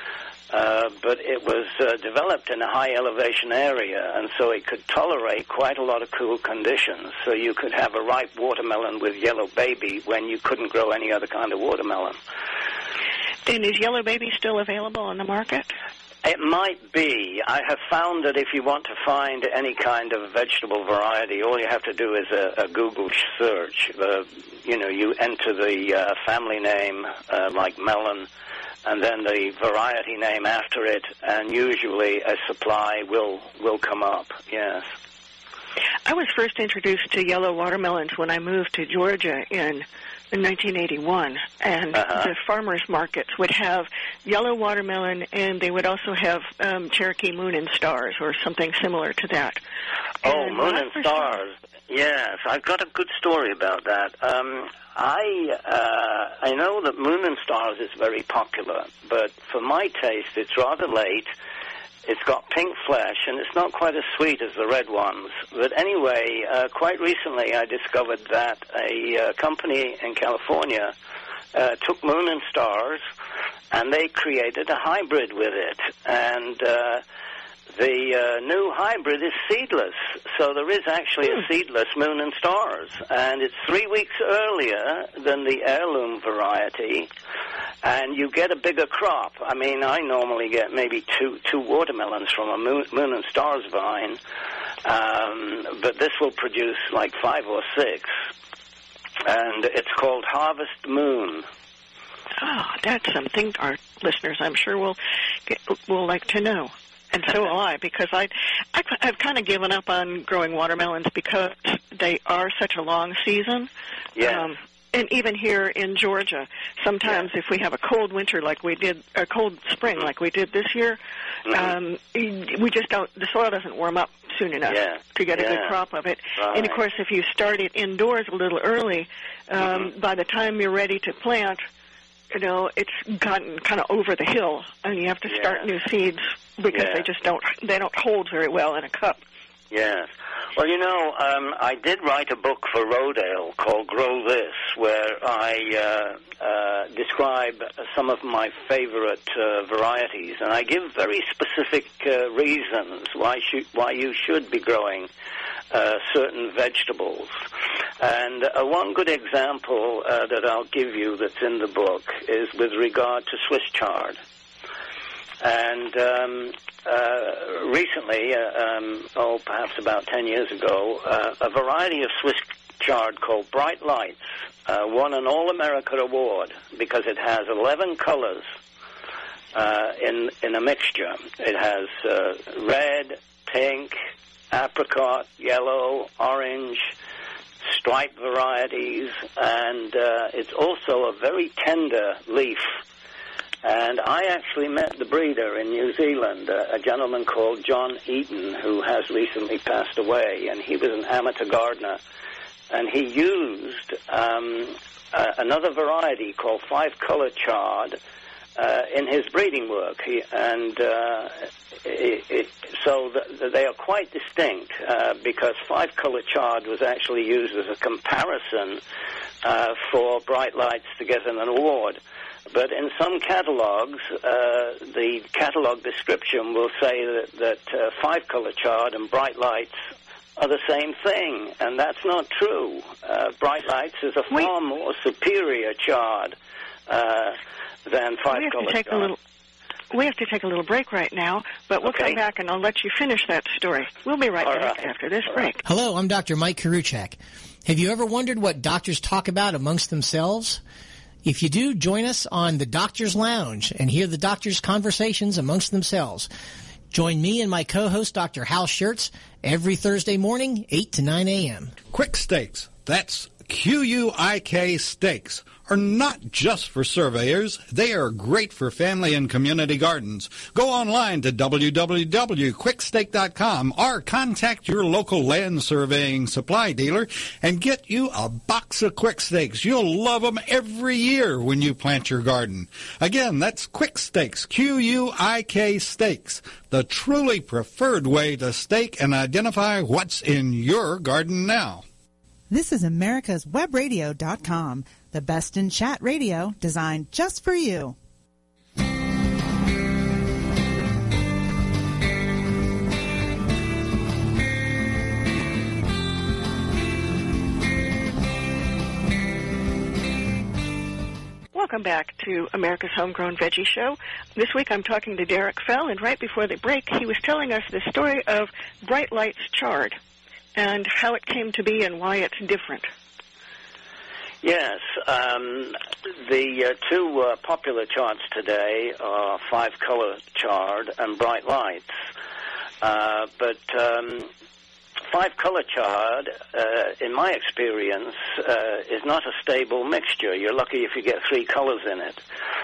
uh, but it was uh, developed in a high elevation area, and so it could tolerate quite a lot of cool conditions. So you could have a ripe watermelon with Yellow Baby when you couldn't grow any other kind of watermelon. And is Yellow Baby still available on the market? It might be. I have found that if you want to find any kind of vegetable variety, all you have to do is a, a Google search. Uh, you know, you enter the uh, family name, uh, like melon, and then the variety name after it, and usually a supply will will come up. Yes. I was first introduced to yellow watermelons when I moved to Georgia in, in 1981, and Uh-huh. the farmers markets would have yellow watermelon, and they would also have um, Cherokee Moon and Stars or something similar to that. Oh, And Moon and Stars. Yes, I've got a good story about that. Um, I uh, I know that Moon and Stars is very popular, but for my taste, it's rather late. It's got pink flesh, and it's not quite as sweet as the red ones. But anyway, uh, quite recently, I discovered that a uh, company in California uh, took Moon and Stars, and they created a hybrid with it, and. Uh, the uh, new hybrid is seedless, so there is actually a seedless moon and stars, and it's three weeks earlier than the heirloom variety, and you get a bigger crop. I mean, I normally get maybe two two watermelons from a moon, moon and stars vine, um, but this will produce like five or six, and it's called Harvest Moon. Oh, that's something our listeners, I'm sure, will get, will like to know. And so will I, because I, I, I've kind of given up on growing watermelons because they are such a long season. Yes. Um, and even here in Georgia, sometimes if we have a cold winter like we did, a cold spring like we did this year, Mhm. um, we just don't. The soil doesn't warm up soon enough Yeah. to get a good crop of it. And of course, if you start it indoors a little early, um, Mhm. by the time you're ready to plant, you know, it's gotten kind of over the hill, and you have to start Yeah. new seeds because Yeah. they just don't they don't hold very well in a cup. Yes. Well, you know, um, I did write a book for Rodale called Grow This, where I uh, uh, describe some of my favorite uh, varieties, and I give very specific uh, reasons why should, why you should be growing uh, certain vegetables. And uh, one good example uh, that I'll give you that's in the book is with regard to Swiss chard. And um, uh, recently, uh, um, oh, perhaps about 10 years ago, a variety of Swiss chard called Bright Lights won an All America award because it has 11 colors in, in a mixture. It has red, pink, apricot, yellow, orange, striped varieties, and uh, it's also a very tender leaf. And I actually met the breeder in New Zealand, uh, a gentleman called John Eaton, who has recently passed away, and he was an amateur gardener. And he used um, another variety called five color chard uh, in his breeding work. He, and uh, it, it, so th- they are quite distinct uh, because five color chard was actually used as a comparison uh, for Bright Lights to get an award. But in some catalogs, uh, the catalog description will say that, that uh, five color chard and bright lights are the same thing, and that's not true. Uh, bright lights is a far We- more superior chard uh, than five we have to take chard. a little. We have to take a little break right now, but we'll Okay. come back and I'll let you finish that story. We'll be right All back right. after this All break. Hello, I'm Dr. Mike Karuchak. Have you ever wondered what doctors talk about amongst themselves? If you do, join us on the Doctor's Lounge and hear the doctors' conversations amongst themselves. Join me and my co-host, Dr. Hal Schertz, every Thursday morning, 8 to 9 a.m. Quik Stakes, that's Q-U-I-K stakes are not just for surveyors. They are great for family and community gardens. Go online to www.quikstake.com or contact your local land surveying supply dealer and get you a box of Quick stakes. You'll love them every year when you plant your garden. Again, that's Quick stakes, Q-U-I-K stakes, the truly preferred way to stake and identify what's in your garden now. This is America's Webradio.com, the best in chat radio designed just for you. Welcome back to America's Homegrown Veggie Show. This week I'm talking to Derek Fell, and right before the break, he was telling us the story of Bright Lights Chard and how it came to be and why it's different. Yes, um, the uh, two uh, popular charts today are five color chard and bright lights. Uh, but um, five color chard, uh, in my experience, uh, is not a stable mixture. You're lucky if you get three colors in it.